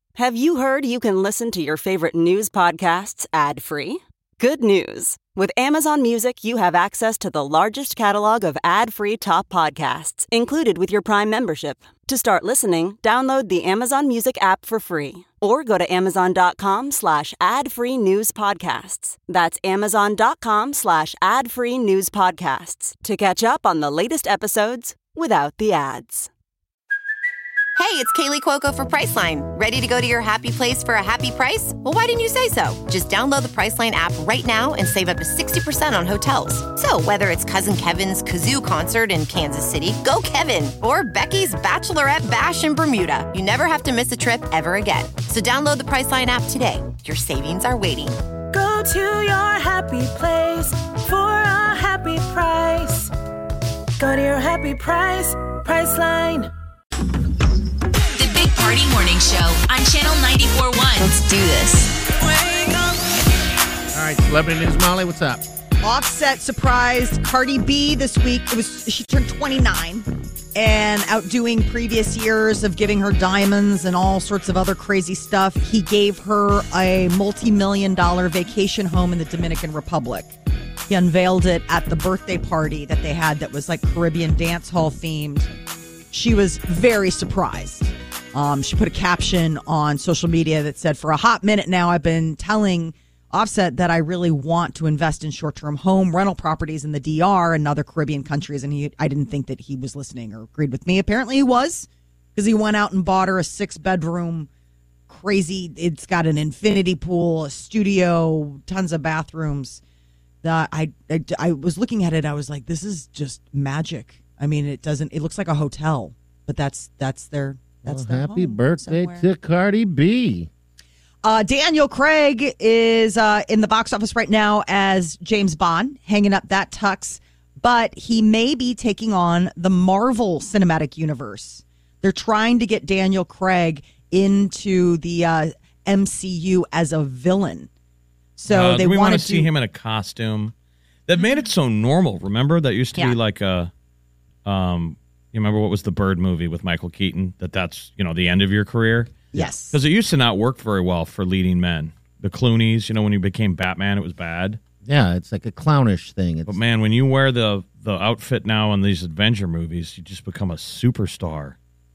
Have you heard you can listen to your favorite news podcasts ad free? Good news! With Amazon Music, you have access to the largest catalog of ad free top podcasts included with your Prime membership. To start listening, download the Amazon Music app for free or go to amazon.com slash ad free news podcasts. That's amazon.com slash ad free news podcasts to catch up on the latest episodes without the ads. Hey, it's Kaylee Cuoco for Priceline. Ready to go to your happy place for a happy price? Well, why didn't you say so? Just download the Priceline app right now and save up to 60% on hotels. So, whether it's Cousin Kevin's Kazoo concert in Kansas City, go Kevin, or Becky's Bachelorette Bash in Bermuda, you never have to miss a trip ever again. So, download the Priceline app today. Your savings are waiting. Go to your happy place for a happy price. Go to your happy price, Priceline. The Big Party Morning Show on Channel 941. Let's do this. right, celebrity news, Molly. What's up? Offset surprised Cardi B this week. It was she turned 29 and outdoing previous years of giving her diamonds and all sorts of other crazy stuff. He gave her a multi-million dollar vacation home in the Dominican Republic. He unveiled it at the birthday party that they had that was like Caribbean dance hall themed. She was very surprised. Um, she put a caption on social media that said, For a hot minute now, I've been telling Offset that I really want to invest in short term home rental properties in the DR and other Caribbean countries. And he, I didn't think that he was listening or agreed with me. Apparently, he was because he went out and bought her a six bedroom crazy. It's got an infinity pool, a studio, tons of bathrooms. The, I, I, I was looking at it. I was like, this is just magic. I mean, it doesn't. It looks like a hotel, but that's that's their that's Well, their happy home birthday somewhere. to Cardi B. Uh, Daniel Craig is uh, in the box office right now as James Bond, hanging up that tux, but he may be taking on the Marvel Cinematic Universe. They're trying to get Daniel Craig into the uh, MCU as a villain. So Uh, they do we want to see him in a costume. That made it so normal. Remember that used to Yeah. be like a, um, you remember what was the Bird movie with Michael Keaton? That that's you know the end of your career. Yes. because it used to not work very well for leading men. The Clooney's, you know, when you became Batman, it was bad. Yeah, it's like a clownish thing. It's But man, when you wear the the outfit now in these adventure movies, you just become a superstar.